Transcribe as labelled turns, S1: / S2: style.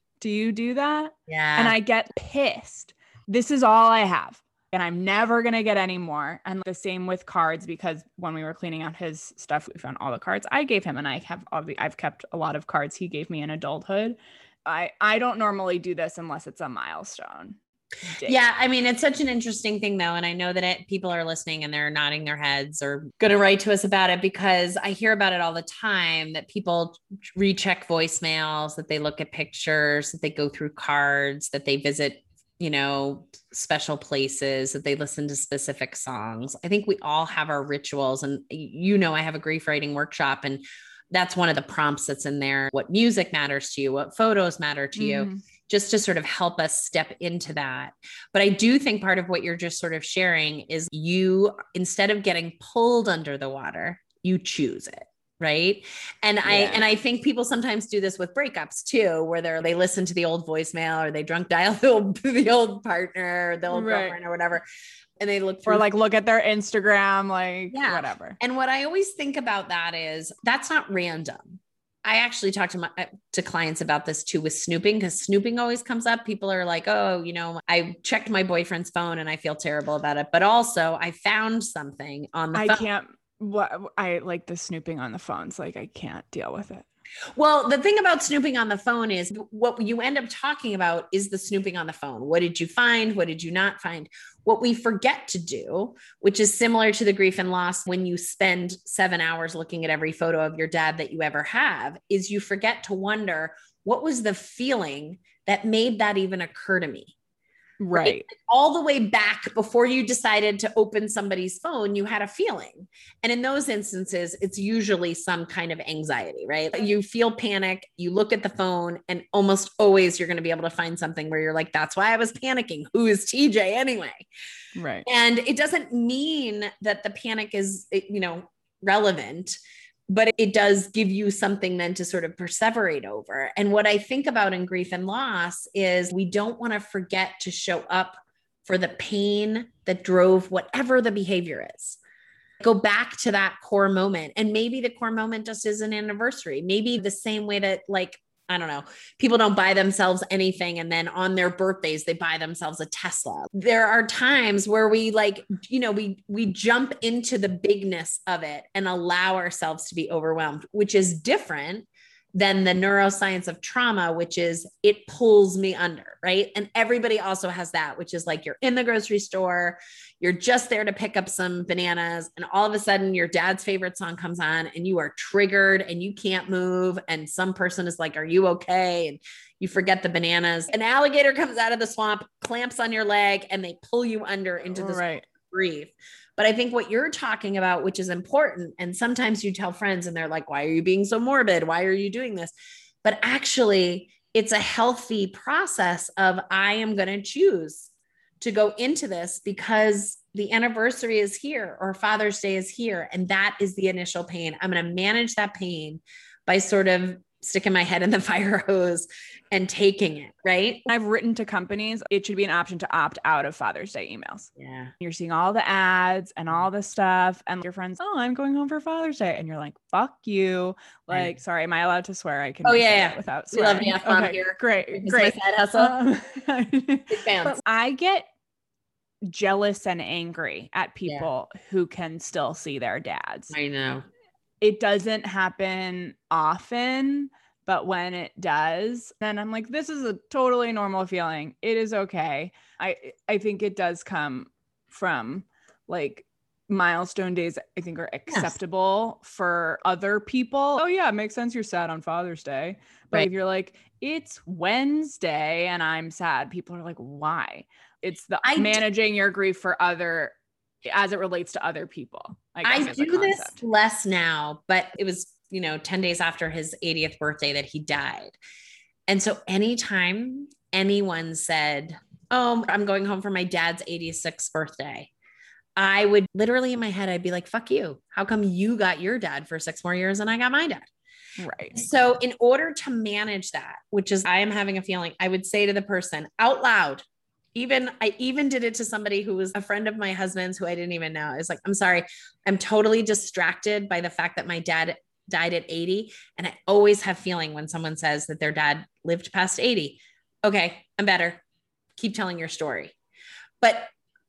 S1: Do you do that?
S2: Yeah.
S1: And I get pissed. This is all I have and I'm never going to get any more. And the same with cards because when we were cleaning out his stuff, we found all the cards I gave him and I have I've kept a lot of cards he gave me in adulthood. I I don't normally do this unless it's a milestone.
S2: Yeah, I mean, it's such an interesting thing, though. And I know that it, people are listening and they're nodding their heads or going to write to us about it because I hear about it all the time that people recheck voicemails, that they look at pictures, that they go through cards, that they visit, you know, special places, that they listen to specific songs. I think we all have our rituals. And, you know, I have a grief writing workshop and that's one of the prompts that's in there. What music matters to you, what photos matter to mm-hmm. you just to sort of help us step into that. But I do think part of what you're just sort of sharing is you, instead of getting pulled under the water, you choose it right and yeah. i and i think people sometimes do this with breakups too where they're they listen to the old voicemail or they drunk dial the old, the old partner or the old right. girlfriend or whatever and they look
S1: through- or like look at their instagram like yeah. whatever
S2: and what i always think about that is that's not random I actually talk to my uh, to clients about this too with snooping because snooping always comes up. People are like, "Oh, you know, I checked my boyfriend's phone and I feel terrible about it." But also, I found something on the.
S1: I
S2: phone.
S1: can't. What I like the snooping on the phones. Like I can't deal with it.
S2: Well, the thing about snooping on the phone is what you end up talking about is the snooping on the phone. What did you find? What did you not find? What we forget to do, which is similar to the grief and loss when you spend seven hours looking at every photo of your dad that you ever have, is you forget to wonder what was the feeling that made that even occur to me?
S1: Right. right.
S2: All the way back before you decided to open somebody's phone, you had a feeling. And in those instances, it's usually some kind of anxiety, right? You feel panic, you look at the phone, and almost always you're going to be able to find something where you're like, that's why I was panicking. Who is TJ anyway?
S1: Right.
S2: And it doesn't mean that the panic is, you know, relevant but it does give you something then to sort of perseverate over. And what I think about in grief and loss is we don't want to forget to show up for the pain that drove whatever the behavior is. Go back to that core moment. And maybe the core moment just is an anniversary. Maybe the same way that, like, I don't know. People don't buy themselves anything. And then on their birthdays, they buy themselves a Tesla. There are times where we like, you know, we, we jump into the bigness of it and allow ourselves to be overwhelmed, which is different than the neuroscience of trauma, which is it pulls me under, right? And everybody also has that, which is like you're in the grocery store, you're just there to pick up some bananas, and all of a sudden your dad's favorite song comes on and you are triggered and you can't move. And some person is like, Are you okay? And you forget the bananas. An alligator comes out of the swamp, clamps on your leg, and they pull you under into the right. Grief. But I think what you're talking about, which is important, and sometimes you tell friends and they're like, why are you being so morbid? Why are you doing this? But actually, it's a healthy process of I am going to choose to go into this because the anniversary is here or Father's Day is here. And that is the initial pain. I'm going to manage that pain by sort of sticking my head in the fire hose and taking it, right?
S1: I've written to companies, it should be an option to opt out of Father's Day emails.
S2: Yeah.
S1: You're seeing all the ads and all the stuff, and your friends, oh, I'm going home for Father's Day. And you're like, fuck you. Like, right. sorry, am I allowed to swear? I can.
S2: Oh, yeah. yeah.
S1: Without swearing.
S2: We love the F okay, here.
S1: Great. Great.
S2: Side hustle. Um.
S1: I get jealous and angry at people yeah. who can still see their dads.
S2: I know.
S1: It doesn't happen often but when it does, then I'm like, this is a totally normal feeling. It is okay. I I think it does come from like milestone days I think are acceptable yes. for other people. Oh yeah, it makes sense you're sad on Father's Day. But right. if you're like, it's Wednesday and I'm sad, people are like, why? It's the I managing d- your grief for other as it relates to other people.
S2: I, I do this less now, but it was you know, 10 days after his 80th birthday that he died. And so anytime anyone said, Oh, I'm going home for my dad's 86th birthday, I would literally in my head, I'd be like, fuck you. How come you got your dad for six more years and I got my dad?
S1: Right.
S2: So, in order to manage that, which is I am having a feeling, I would say to the person out loud, even I even did it to somebody who was a friend of my husband's who I didn't even know. It's like, I'm sorry, I'm totally distracted by the fact that my dad died at 80. And I always have feeling when someone says that their dad lived past 80. Okay, I'm better. Keep telling your story. But